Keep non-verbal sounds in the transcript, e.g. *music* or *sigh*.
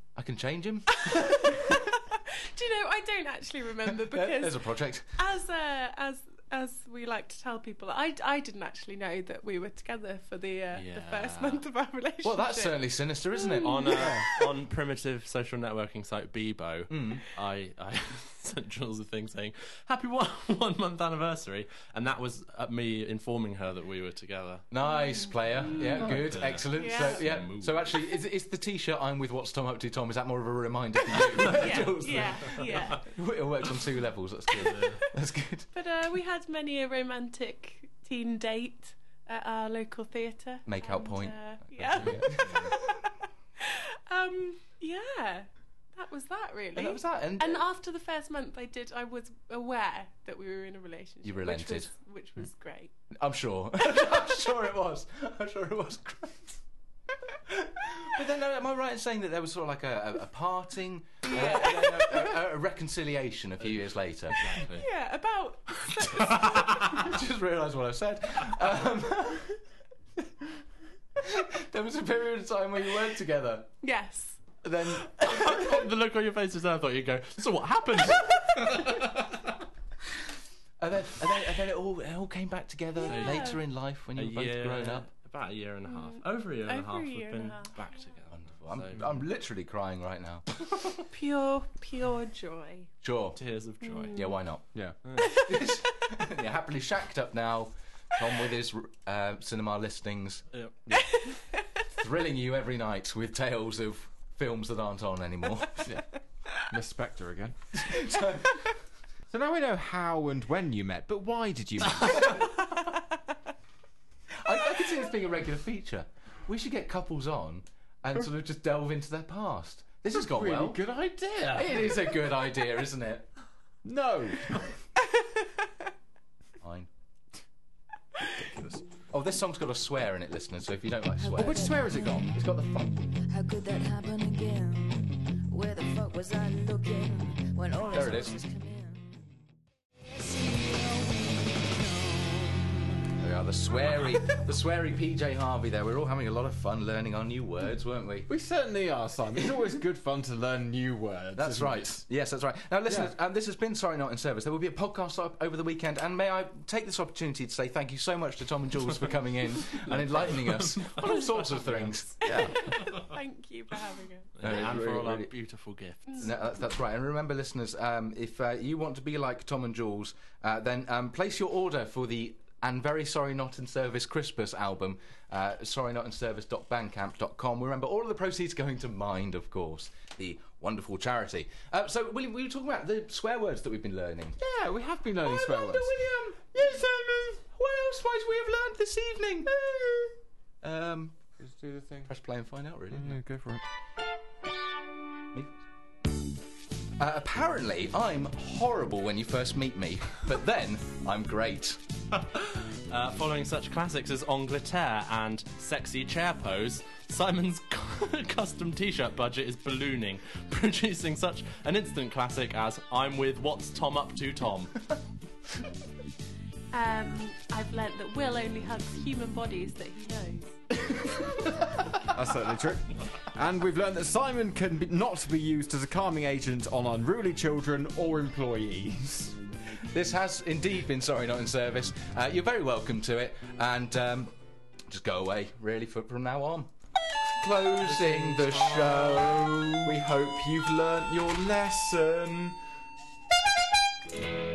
I can change him. do you know? I don't actually remember *laughs* because There's a project. as uh, as as we like to tell people, I, I didn't actually know that we were together for the uh, the first month of our relationship. Well, that's certainly sinister, isn't it? On uh, on primitive social networking site Bebo, Hmm. I, I *laughs* sent Jules a thing saying "Happy one, *laughs* one month anniversary," and that was uh, me informing her that we were together. Nice player. Yeah, Mm. good, Yeah. excellent. Yeah. So yeah. So actually, it's, it's the T-shirt I'm with. What's Tom up to? Tom is that more of a reminder for you? *laughs* Jules, then? yeah, yeah. It works on two levels. That's *laughs* good. That's good. But uh, we had many a romantic teen date at our local theatre. Make out point. Uh, yeah. *laughs* um. Yeah. That was that really. And that was that, and- after the first month, I did. I was aware that we were in a relationship. You relented. Hmm. which was, which was great. I'm sure. *laughs* I'm sure it was. I'm sure it was great. But then, *laughs* uh, am I right in saying that there was sort of like a, a, a parting, uh, then a, a, a reconciliation a few years later? Exactly. Yeah. About. *laughs* *laughs* Just realised what *laughs* I said. Um, there was a period of time where you weren't together. Yes. Then *laughs* the look on your face is there. I thought you'd go. So what *laughs* happened? And then, and then, and then it all it all came back together Yeah. later in life when you A were both year- grown up. About a year and a half. Over a year and a Mm. Over a half. year We've and a been half. back together. I'm, I'm literally crying right *laughs* now. Pure, pure joy. Sure. Tears of joy. Mm. Yeah, why not? *laughs* Yeah. You're happily shacked up now. Tom with his uh, cinema listings, Yep. thrilling you every night with tales of films that aren't on anymore. Miss Spectre again. so, so now we know how and when you met, but why did *laughs* you meet? I, I could see this being a regular feature. We should get couples on and sort of just delve into their past. This has gone Really well. good idea. It is a good idea, isn't it? No. Fine. Oh, this song's got a swear in it, listeners. So if you don't like swear, Oh, which swear has it got? It's got the fuck. How could that happen again? Where the fuck was I looking when all There it his is. answers come in? There we are, the sweary, the sweary PJ Harvey. There, we're all having a lot of fun learning our new words, weren't we? We certainly are, Simon. It's always good fun to learn new words. That's isn't right. it? Yes, that's right. Now, listeners, um, this has been Sorry Not in Service. There will be a podcast up over the weekend, and may I take this opportunity to say thank you so much to Tom and Jules for coming in and enlightening us on all sorts of things. *laughs* Yeah. Thank you for having us. No, and really, for all our really- beautiful gifts. *laughs* No, that's, that's right. And remember, listeners, um, if uh, you want to be like Tom and Jules, uh, then um, place your order for the and very sorry not in service Christmas album, uh, sorry not in service.bandcamp.com. Remember, all of the proceeds going to Mind, of course, the wonderful charity. Uh, so, William, we were talking about the swear words that we've been learning. Yeah, we have been learning swear words. William. Yes, Simon. What else might we have learned this evening? Eh. um, Just do the thing. press play and find out, really. Yeah, go for it. Uh, apparently, I'm horrible when you first meet me, but then I'm great. Uh, following such classics as Angleterre and Sexy Chair Pose, Simon's *laughs* custom t shirt budget is ballooning, *laughs* producing such an instant classic as I'm with What's Tom Up to Tom. Um, I've learnt that Will only hugs human bodies that he knows. That's certainly true. And we've learned that Simon can be, not be used as a calming agent on unruly children or employees. This has indeed been Sorry Not in Service. Uh, you're very welcome to it, and um, just go away, really, for, from now on. Closing the show. We hope you've learnt your lesson.